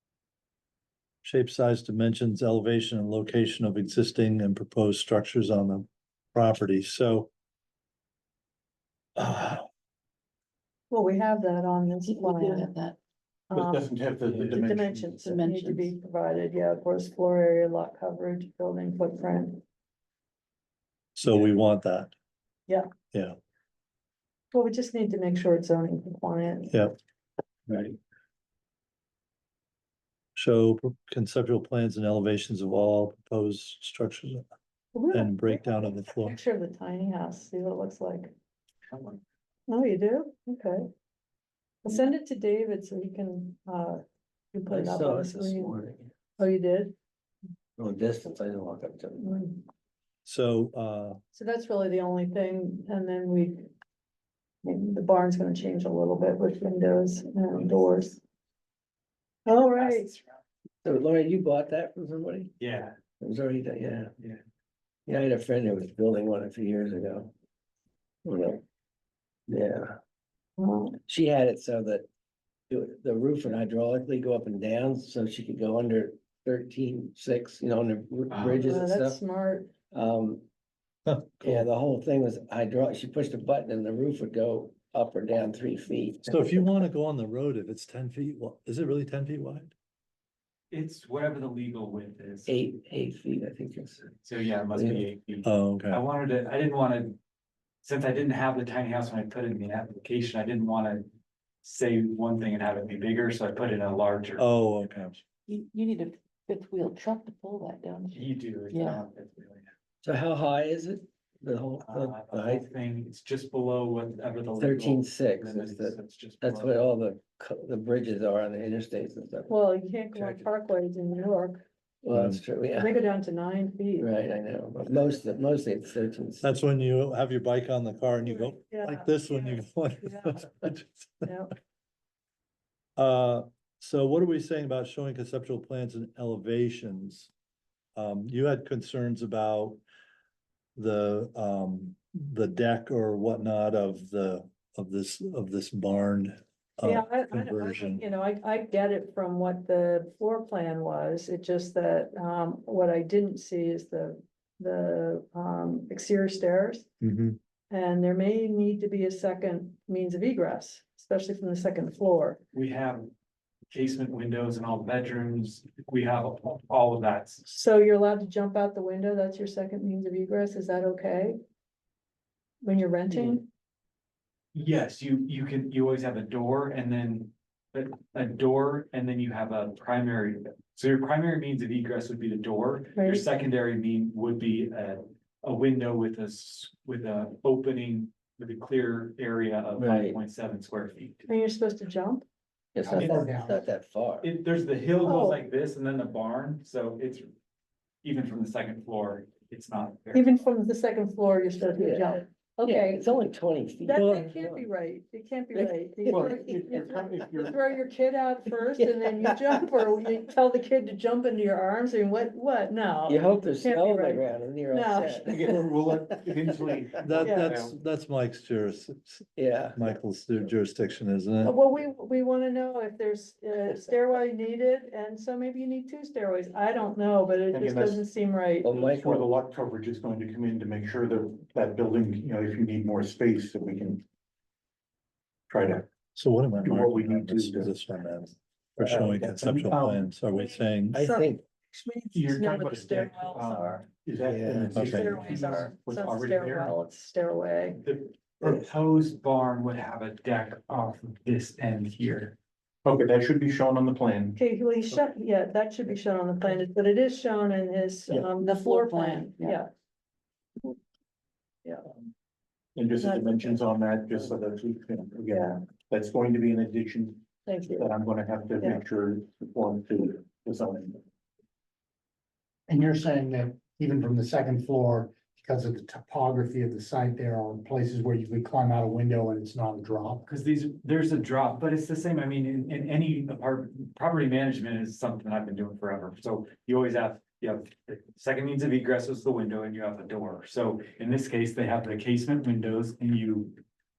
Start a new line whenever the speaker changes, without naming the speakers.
Shape, size, dimensions, elevation and location of existing and proposed structures on the property, so. Uh,
Well, we have that on this
Yeah,
plan.
that,
But
um,
it doesn't have the the
the
The dimensions
dimensions.
that need to be
Dimensions.
provided, yeah, of course, floor area, lot coverage, building footprint.
so we want that.
Well, we just need to make sure it's zoning compliant.
Yeah.
Right.
Show conceptual plans and elevations of all proposed structures
We have
and breakdown of the
a
floor.
Picture of the tiny house, see what it looks like. Oh, you do? Okay. I'll send it to David so he can, uh, you put
I
it up
saw
on the
it this
screen.
morning.
Oh, you did?
Long distance, I didn't walk up to it.
Mm.
So, uh,
So that's really the only thing, and then we. maybe The barn's gonna change a little bit with windows and doors. All right,
So Laura, you bought that from somebody?
Yeah,
It was already, done, yeah.
yeah.
Yeah, I had a friend who was building one a few years ago. You know, Yeah,
well,
she had it so that it- the roof would hydraulically go up and down so she could go under thirteen six, you know, under r-
Ah.
bridges
uh,
and
that's
stuff.
smart.
Um,
huh,
yeah,
cool.
the whole thing was hydraulic. She pushed a button and the roof would go up or down three feet.
so if you want to go on the road, if it's ten feet, wa- is it really ten feet wide?
It's whatever the legal width is.
Eight, eight feet, I think it's.
So yeah, it must
Yeah.
be eight feet.
Oh,
I
okay,
wanted to, I didn't wanna, since I didn't have the tiny house when I put it in the application, I didn't wanna. Say one thing and have it be bigger, so I put in a larger.
oh, okay,
you, you need a fifth wheel truck to pull that down.
You do. it's
Yeah.
not- it's really-
So how high is it? The whole,
uh,
the- the
The
height?
whole thing, it's just below whatever the. legal
Thirteen six
limit
is
is,
the,
so it's just
that's
below.
what all the, co- the bridges are on the interstates and stuff.
Well, you can't go on
Check it.
parkways in New York.
Well, that's true, yeah,
They go down to nine feet.
right, I know, but most, of- mostly it's thirteen.
that's when you have your bike on the car and you go
Yeah,
like this when you.
yeah,
go on
yeah.
those bridges.
yeah.
Uh, so what are we saying about showing conceptual plans and elevations? Um, you had concerns about the, um, the deck or whatnot of the, of this, of this barn. uh,
Yeah, I, I- I,
conversion.
you know, I, I get it from what the floor plan was, it just that, um, what I didn't see is the, the, um, exterior stairs.
Mhm.
And there may need to be a second means of egress, especially from the second floor.
We have casement windows in all the bedrooms, we have all of that.
So you're allowed to jump out the window, that's your second means of egress, is that okay? When you're renting?
Yes, you, you can, you always have a door and then a, a door and then you have a primary. So your primary means of egress would be the door, your
Right.
secondary mean would be a, a window with a, s- with a opening. With a clear area of
Right.
five point seven square feet.
And you're supposed to jump?
It's not,
It's-
that- it's not that far.
It, there's the hill
Oh.
goes like this and then the barn, so it's. Even from the second floor, it's not. very-
Even from the second floor, you're supposed to
Yeah.
jump.
Yeah,
Okay,
It's only twenty feet.
that, that can't be right, it can't be right. You
Well,
throw-
if- if you're com- if
You
you're-
throw your kid out first and then you jump, or you tell the kid to jump into your arms, and what, what,
You
no.
hope there's
Can't be
snow on the
right.
ground and you're all
No.
set.
We'll eventually-
That,
Yeah.
that's, that's Mike's juris,
Yeah,
Michael's jurisdiction, isn't it?
Uh, Well, we, we wanna know if there's a stairway needed, and so maybe you need two stairways, I don't know, but it
And
just
unless-
doesn't seem right.
well,
That's where the
Michael,
lot coverage is going to come in to make sure that that building, you know, if you need more space, that we can. Try to,
So what am I
Do what we
marking on
need to
this
do.
position as? For showing conceptual
Um,
plans, are we saying?
I
So-
think,
We need to
you're
know
talking
what
about
the
a deck.
stairwells
um,
are.
uh,
Is that?
Yeah.
is that
Okay.
Stairways are, it's
was
not
already there?
stairwell, it's stairway.
The proposed barn would have a deck off of this end here.
Okay, that should be shown on the plan.
Okay, well, he shut, yeah, that should be shown on the plan, but it is shown in his,
Yeah.
um,
The
floor
floor
plan,
plan, yeah.
yeah.
And just the
That's-
dimensions on that, just so that we can,
Yeah.
again, that's going to be an addition
Thank you.
that I'm gonna have to
Yeah.
make sure conform to the zoning.
And you're saying that even from the second floor, because of the topography of the site, there are places where you could climb out a window and it's not a drop?
Cause these, there's a drop, but it's the same, I mean, in, in any apartment, property management is something I've been doing forever, so you always have. You have, the second means of egress is the window and you have a door, so in this case, they have the casement windows and you.